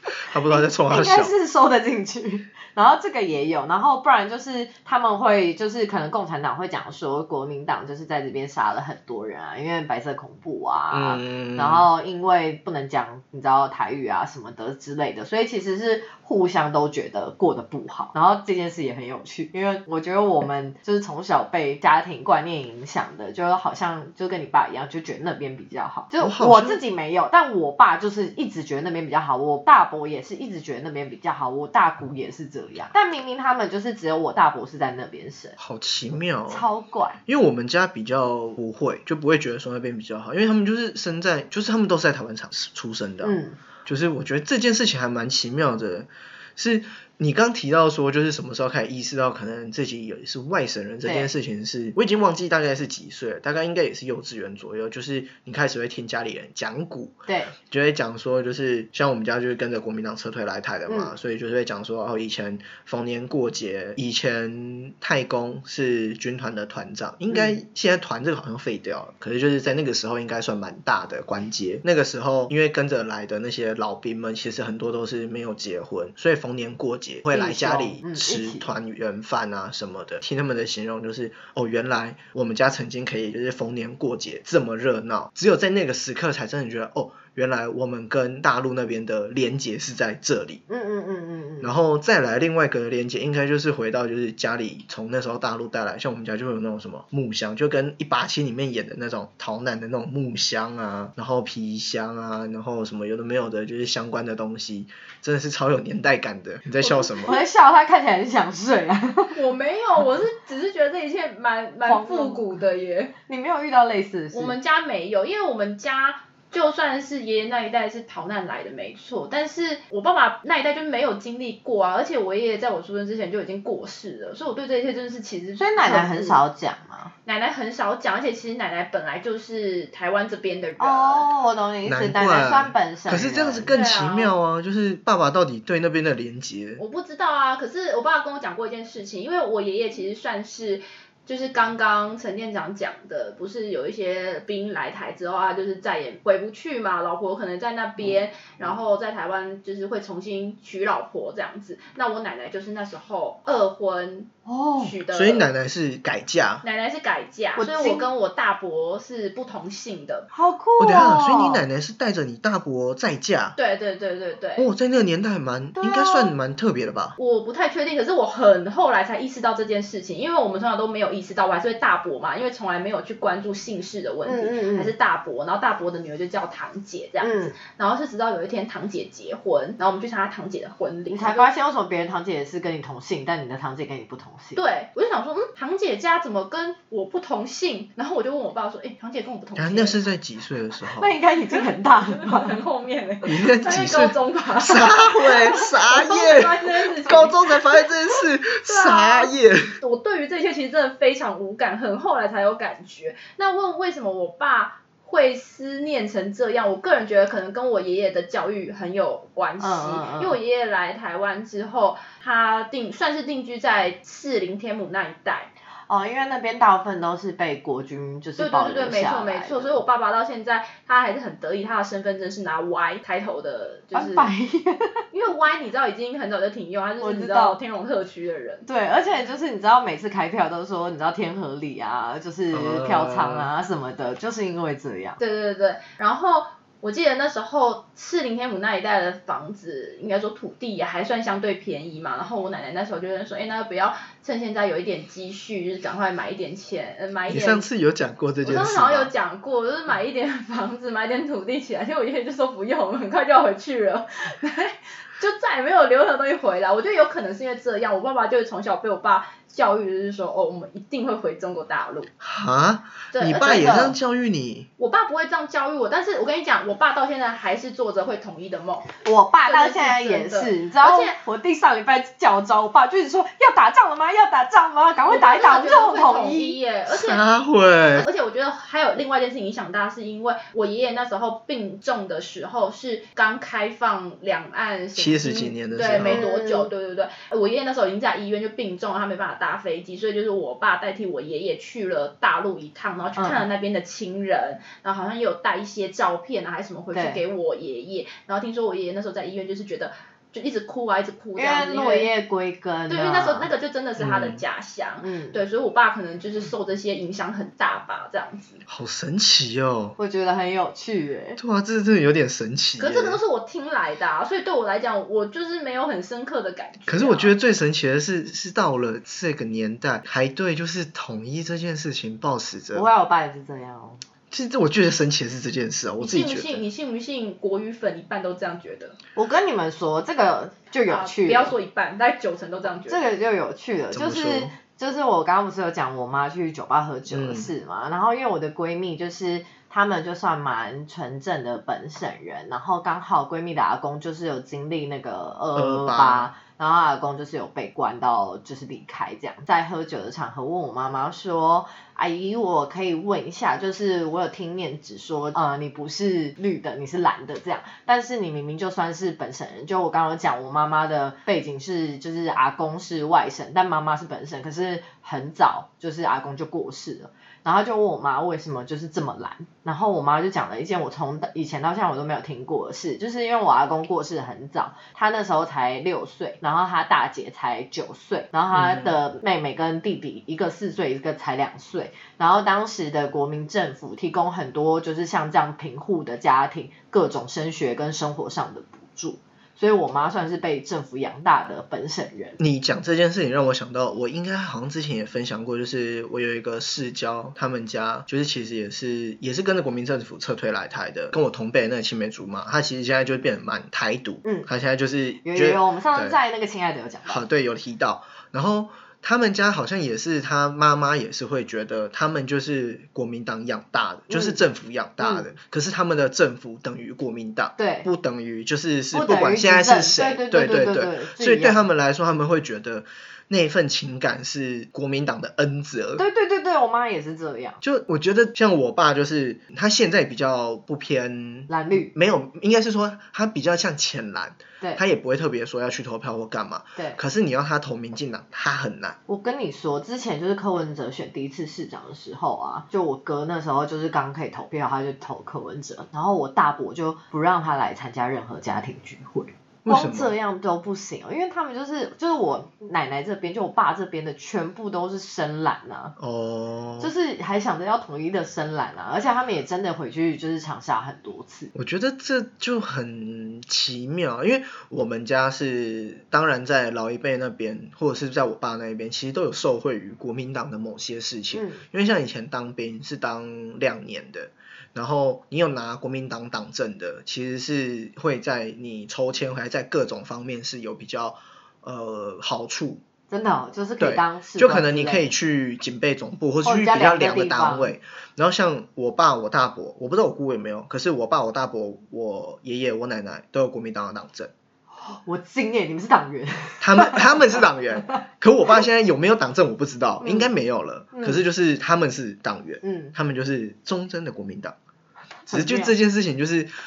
他不知道在冲他应该笑。是收得进去。然后这个也有，然后不然就是他们会就是可能共产党会讲说国民党就是在这边杀了很多人啊，因为白色恐怖啊，嗯，然后因为不能讲你知道台语啊什么的之类的，所以其实是互相都觉得过得不好。然后这件事也很有趣，因为我觉得我们就是从小被家庭观念影响的，就好像就跟你爸一样，就觉得那边比较好。就我哦好像我自己没有，但我爸就是一直觉得那边比较好，我大伯也是一直觉得那边比较好，我大姑也是这样。但明明他们就是只有我大伯是在那边生，好奇妙、哦。超怪。因为我们家比较不会，就不会觉得说那边比较好，因为他们就是生在，就是他们都是在台湾厂出生的啊、嗯，就是我觉得这件事情还蛮奇妙的，是你刚提到说，就是什么时候开始意识到可能自己也是外省人这件事情是，我已经忘记大概是几岁了，大概应该也是幼稚园左右，就是你开始会听家里人讲古，对，就会讲说，就是像我们家就是跟着国民党撤退来台的嘛，所以就是会讲说，哦，以前逢年过节，以前太公是军团的团长，应该现在团这个好像废掉了，可是就是在那个时候应该算蛮大的官阶。那个时候因为跟着来的那些老兵们，其实很多都是没有结婚，所以逢年过节会来家里弟兄嗯一吃起团圆饭啊什么的。听他们的形容就是，哦，原来我们家曾经可以就是逢年过节这么热闹，只有在那个时刻才真的觉得，哦，原来我们跟大陆那边的连结是在这里。嗯嗯嗯嗯嗯，然后再来另外一个连接，应该就是回到就是家里从那时候大陆带来，像我们家就会有那种什么木箱，就跟一八七里面演的那种逃难的那种木箱啊，然后皮箱啊，然后什么有的没有的，就是相关的东西，真的是超有年代感的。你在笑什我么？在笑他看起来很想睡啊。 我没有，我是只是觉得这一切蛮蛮荒谬复古的耶。你没有遇到类似的事？我们家没有，因为我们家就算是爷爷那一代是逃难来的，没错，但是我爸爸那一代就没有经历过啊，而且我爷爷在我出生之前就已经过世了，所以我对这一切真的是其实所以奶奶很，少讲嘛。奶奶很少讲，而且其实奶奶本来就是台湾这边的人，哦，我懂你意思，难奶奶怪算本省可人。是这样子更奇妙啊！就是爸爸到底对那边的连接，我不知道啊，可是我爸爸跟我讲过一件事情，因为我爷爷其实算是。就是刚刚陈店长讲的，不是有一些兵来台之后啊，就是再也回不去嘛，老婆可能在那边，嗯然后在台湾就是会重新娶老婆这样子。那我奶奶就是那时候二婚哦，娶的，所以奶奶是改嫁。奶奶是改嫁，我所以惊我跟我大伯是不同姓的。好酷哦，哦。啊等一下，所以你奶奶是带着你大伯再嫁。对对对对对。哦，在那个年代蛮、对啊应该算蛮特别的吧？我不太确定，可是我很后来才意识到这件事情，因为我们从小都没有意识到，我还是会大伯嘛，因为从来没有去关注姓氏的问题，嗯嗯嗯还是大伯，然后大伯的女儿就叫堂姐这样子，嗯，然后是直到有一天堂姐结婚，然后我们去参加堂姐的婚礼，你才发现为什么别人堂姐也是跟你同姓，但你的堂姐跟你不同姓。对，我就想说，嗯，堂姐家怎么跟我不同姓？然后我就问我爸说，哎、堂姐跟我不同啊，姓，那 是在几岁的时候那？应该已经很大了吧？很后面嘞、你那大概几高岁？中吧， 傻眼，傻眼，高中才发现这件事，啊傻眼。我对于这些其实真的非常无感，很后来才有感觉。那问为什么我爸会思念成这样？我个人觉得可能跟我爷爷的教育很有关系，嗯嗯嗯因为我爷爷来台湾之后，他定算是定居在士林天母那一带。 哦，因为那边大部分都是被国军就是对保对留下对对，没错来的没错。所以我爸爸到现在他还是很得意，他的身份证是拿 Y 开头的，就 翻是白眼。因为 Y 你知道已经很早就停用，他就啊我是知你知道道天龙特区的人。对，而且就是你知道，每次开票都说你知道天河里啊，就是呃票仓啊什么的，就是因为这样。对对对，然后我记得那时候士林天母那一带的房子，应该说土地也还算相对便宜嘛。然后我奶奶那时候就在说，哎，那不要趁现在有一点积蓄，就是赶快买一点钱，呃，买一你点。上次有讲过这我件上事次好像有吗？讲过，就是买一点房子，买一点土地起来。结果我爷爷就说不用，很快就要回去了， 哎就再也没有留任何东西回来。我觉得有可能是因为这样，我爸爸就是从小被我爸教育，就是说哦，我们一定会回中国大陆。哈，对，呃你而爸且也这样教育你？我爸不会这样教育我，但是我跟你讲，我爸到现在还是做着会统一的梦。我爸到现在也这是，个是真的你知道而且，我弟上礼拜叫招，我爸就是说要打仗了吗？要打仗吗？赶快打一打，我我们真的就觉得会统统一。耶！而且撒会，而且我觉得还有另外一件事情影响大，是因为我爷爷那时候病重的时候是刚开放两岸什么70几年的时候对，没多久，嗯对对对。我爷爷那时候已经在医院就病重了，他没办法搭飞机，所以就是我爸代替我爷爷去了大陆一趟，然后去嗯看了那边的亲人，然后好像也有带一些照片啊还是什么回去对给我爷爷，然后听说我爷爷那时候在医院就是觉得。就一直哭啊，一直哭这因样为子。落叶归根、啊。对，因为那时候那个就真的是他的嗯家乡。嗯，对，所以我爸可能就是受这些影响很大吧，这样子。好神奇哦！我觉得很有趣哎、对啊，这这有点神奇耶。可是这个都是我听来的、啊，所以对我来讲，我就是没有很深刻的感觉、啊可是我觉得，最神奇的是，是到了这个年代，还对就是统一这件事情抱持不着会，。我爸也是这样哦。其实我觉得神奇的是这件事啊，我你自己信不觉信？得。你信不信？国语粉一半都这样觉得，我跟你们说，这个就有趣啊了、不要说一半，大概九成都这样觉得。这个就有趣了，怎就么是说就是我刚刚不是有讲我妈去酒吧喝酒嗯的事嘛，然后因为我的闺蜜就是她们就算蛮纯正的本省人，然后刚好闺蜜的阿公就是有经历那个二二八228。然后她阿公就是有被关到，就是离开这样，在喝酒的场合问我妈妈说：“阿姨，我可以问一下，就是我有听念指说，呃，你不是绿的，你是蓝的这样，但是你明明就算是本省人，就我刚刚讲，我妈妈的背景是就是阿公是外省，但妈妈是本省，可是很早就是阿公就过世了，然后就问我妈为什么就是这么懒，然后我妈就讲了一件我从以前到现在我都没有听过的事，就是因为我阿公过世很早，他那时候才六岁，然后他大姐才九岁，然后他的妹妹跟弟弟一个四岁，一个才两岁，然后当时的国民政府提供很多就是像这样贫户的家庭各种升学跟生活上的补助，所以我妈算是被政府养大的本省人。你讲这件事情让我想到，我应该好像之前也分享过，就是我有一个世交，他们家就是其实也是也是跟着国民政府撤退来台的，跟我同辈的那个青梅竹马，他其实现在就变得蛮台独，嗯他现在就是有觉有得有，我们上次对在那个亲爱的有讲到，好，对，有提到。然后他们家好像也是，他妈妈也是会觉得他们就是国民党养大的，就是嗯政府养大的。可是他们的政府等于国民党，对，不等于就是是不不等于管现在执是政谁，对对对对对对对是所以一对样他们来说，他们会觉得那份情感是国民党的恩泽。对对对对，我妈也是这样，就我觉得像我爸，就是他现在比较不偏蓝绿，没有，应该是说他比较像浅蓝，嗯对他也不会特别说要去投票或干嘛。对。可是你要他投民进党，他很难。我跟你说，之前就是柯文哲选第一次市长的时候啊，就我哥那时候就是刚可以投票，他就投柯文哲，然后我大伯就不让他来参加任何家庭聚会，为什光么这样都不行哦，因为他们就是就是我奶奶这边，就我爸这边的全部都是深蓝啊，哦，就是还想着要统一的深蓝啊，而且他们也真的回去就是长沙很多次，我觉得这就很奇妙，因为我们家是当然在老一辈那边，或者是在我爸那一边，其实都有受惠于国民党的某些事情。嗯因为像以前当兵是当两年的，然后你有拿国民党党证的，其实是会在你抽签还在各种方面是有比较呃好处，真的哦、就是可以对当士就官可能之你类可以的哦去警备总部，或或是去者比比较较凉凉的的地单方位。然后像我爸、我大伯，我不知道我姑有没有，可是我爸、我大伯、我爷爷、我奶奶都有国民党的党证，哦我惊耶，你们是党 员，他 们他们是党员，可我爸现在有没有党证我不知道，嗯应该没有了。嗯可是就是他们是党员，嗯，他们就是忠贞的国民党。只很是就妙这件事情，就是